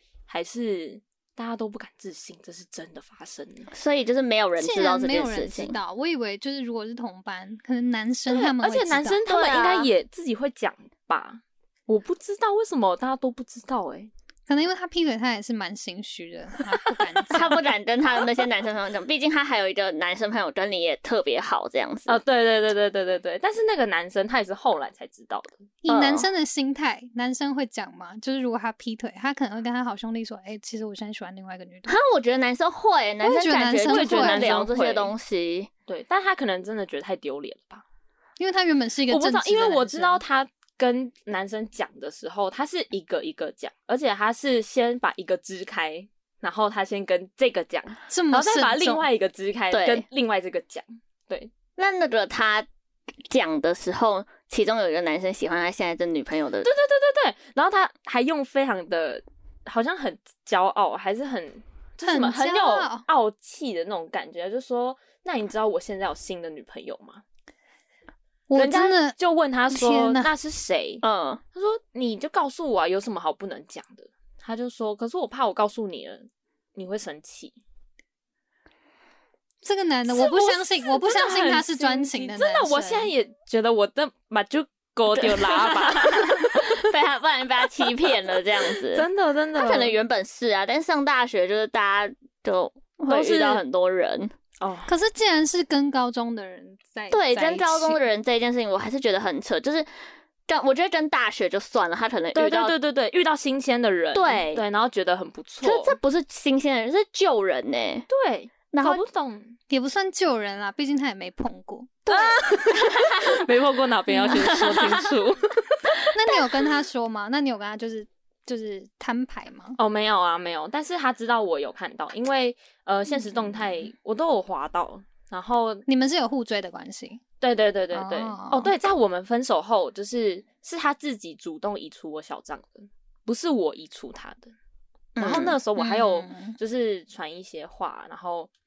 还是大家都不敢置信，这是真的发生了。 所以就是没有人竟知道然这没件有人事知情。道，我以为就是如果是同班，可能男生对他们而会且知男道生他们对应该啊也自己会讲吧，我不知道为什么大家都不知道、欸，可能因为他劈腿，他也是蛮心虚的，他不 敢他讲。不敢跟他的那些男生朋友讲，毕竟他还有一个男生朋友跟你也特别好这样子。啊，对对对对对对对，但是那个男生他也是后来才知道的，以男生的心态，男生会讲吗？就是如果他劈腿，他可能会跟他好兄弟说：“哎、其实我现在喜欢另外一个女的哈。，我觉得男生会，男觉生得感男觉生就会是聊这男些生会东西。对，但他可能真的觉得太丢脸了吧。”因为他原本是一个我不正知道，直因的为我男知生道他跟男生讲的时候，他是一个一个讲，而且他是先把一个支开，然后他先跟这个讲，这然么后再慎把重，另外一个支开，对跟另外这个讲。那那个他讲的时候，其中有一个男生喜欢他现在的女朋友 的，对对对对对，然后他还用非常的，好像很骄傲，还是很。就是什么很骄很有傲傲气的那种感觉，就说：“那你知道我现在有新的女朋友吗？”我人家真的就问他说天：“哪那是谁？”嗯，他说：“你就告诉我啊，有什么好不能讲的？”他就说：“可是我怕我告诉你了，你会生气。这个男的，是我不是相信，我不真相的信很他是专心情的机男真生。的，我现在也觉得我的马 就狗丢拉吧，被他不然被他欺骗了这样 子。真的真的，他可能原本是啊，但上大学就是大家就会都是遇到很多人。哦，可是既然是跟高中的人在对，在一跟高中起的人这件事情，我还是觉得很扯。就是跟我觉得跟大学就算了，他可能遇到对对对对对，遇到新鲜的人，对对，然后觉得很不错，这这不是新鲜人，是旧人呢、对，然搞后不懂，也不算救人啦，毕竟他也没碰过。 没碰过哪边要先说清 楚。那你有跟他说吗？那你有跟他就是就是摊牌吗？哦，没有啊，没有，但是他知道我有看到，因为呃，现实动态我都有滑到，然后你们是有互追的关系，对对对对对，哦哦对，在我们分手后，就是是他自己主动移除我小账的，不是我移除他的。然后嗯那个时候我还有嗯就是传一些话，然后